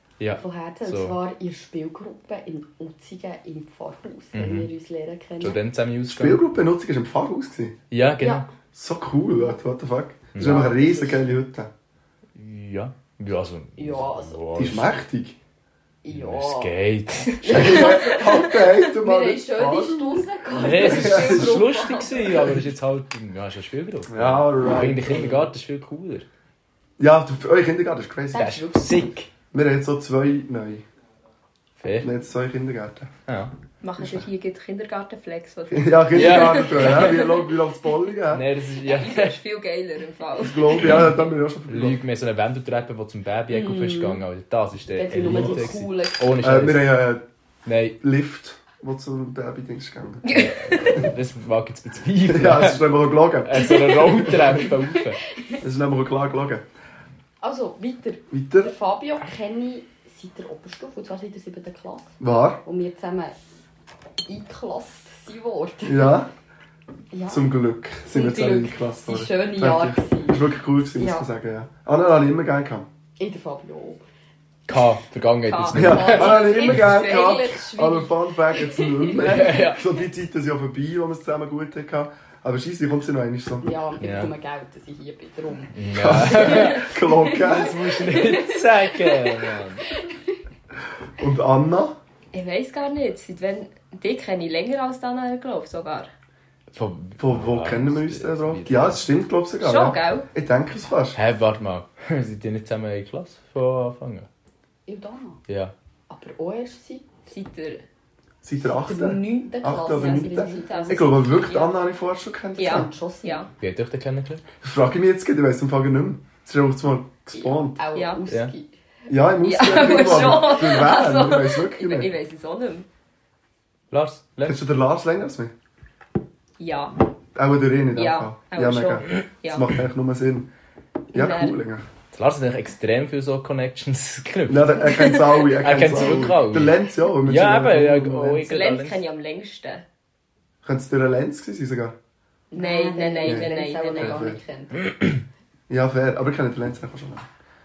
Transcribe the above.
Ja. von Herzen. So. Und zwar in der Spielgruppe in Utzigen im Pfarrhaus, Mhm. wenn wir uns lernen Zu kennen. dem zusammen Die ausgehen. Spielgruppennutzung war im Pfarrhaus. gewesen. Ja, genau. Ja, So cool, Leute, what the fuck. Das ist Ja. einfach eine riesige geile Hütte. Ja. Ja, also. Ja, also- Ja, Die ist mächtig. ja. Es geht. Halt, hey, du Wir mal haben nicht schöne Pfarrhaus. Stunden Hey, es ist, es ist Spielgruppe. lustig, gewesen, aber es ist jetzt halt. Ja, es ist ein Spielgrund. Ja, alright. Wegen der Kindergarten ist viel cooler. Ja, du- für eure Kindergarten ist crazy. Ja. Das ist sick. Wir haben jetzt so zwei neue. Wir Fair. haben jetzt zwei Kindergärten. Ja. Machen Sie hier gibt Kindergartenflex. oder? Ja, Kindergarten, ja. Wie läuft wie läuft's Bolligen? Ja. Nein, das ist. Ja. Das ist viel geiler im Fall. Ich glaube, ja, da haben wir ja schon verloren. Lüge mir so eine Wendeltreppe, die zum Baby mm. festgegangen Alter, Das ist der Dort sind nur die Elite gewesen. coolen. Ohne Äh, wir haben Scheiß. einen Nein, Lift, der zum Baby-Dings gegangen ist. das wage ich zu bezweifeln. Ja, es ist einfach auch gelogen. Äh, so eine Rolltreppe rauf. Es ist einfach auch klar gelogen. Also, Äh. weiter. Der Weiter Fabio kenne ich seit der Oberstufe, und zwar seit der 7. Klasse. war, wo wir zusammen eingeklast sind worden. ja, Ja, zum Glück sind wir Zum zusammen in Glück. der Klasse. das waren schöne Jahre. Danke. Das gewesen. war wirklich cool, gewesen, muss Ja. ich sagen. Ja. Anna habe ich immer gerne gehabt. In der Fabio. K, Vergangenheit K. jetzt nicht. Ja, Anna habe ich immer Jetzt gerne ist es gehabt. eigentlich schwierig. Aber Fun Fact jetzt nicht mehr. Ja. So die Zeiten sind ja vorbei, wo wir es zusammen gut hatten. Aber scheisse, kommt sie noch einmal so. Ja, und ich Ja. bekomme Geld, dass ich hier bin. Darum. Ja, Gelogen. das musst du nicht sagen, Mann. Und Anna? Ich weiß gar nicht. Seit wann. Die kenne ich länger als Dana, glaube ich sogar. Von, Von wo Ah, kennen wir uns denn überhaupt? Ja, Ah, das stimmt, glaube ich sogar. Schon, ja. gell? Ich denke es fast. Hä, warte mal. Seid ihr nicht zusammen in der Klasse von Anfang an? Ich da. Ja. Aber auch erst seit Seit der Seit der 8. In der 9. Achte Klasse. oder also neunte? wir sind also Ich glaube wirklich, die Anna habe ich vorher schon kennt. Ja. Und schon sind. Ja. Wie habt ihr euch denn kennengelernt? Das frage ich mich jetzt, gerade, ich weiß im Fall nicht mehr. Es ist einfach mal gespawnt. Auch Ja. ausge- Ja, im Ja, Ausland. aber schon. Durch wen? Also, ich weiß Ich, wirklich ich nicht. weiß es auch nicht mehr. Lars, Kennst Lars. du den Lars länger als mich? Ja. Auch der Rene, in dem Ja, Fall. mega. auch schon. Das Ja. macht eigentlich nur Sinn. Ja, Nein. cool, eigentlich. Lars hat eigentlich extrem viele so Connections geknüpft. Nein, der- er kennt es alle. Er, Er kennt's kennt wirklich alle. Der Lenz, ja. wir Ja, sind ja eben, auch- ja, oh, Lenz. ich- Den Lenz kenne ich am längsten. Könnte es der Lenz gewesen sein sogar? Nein, nein, den nein, nein, haben wir nein, nein, nein. selber noch gar nicht kennt. Ja, fair. Aber ich kenne den Lenz einfach schon.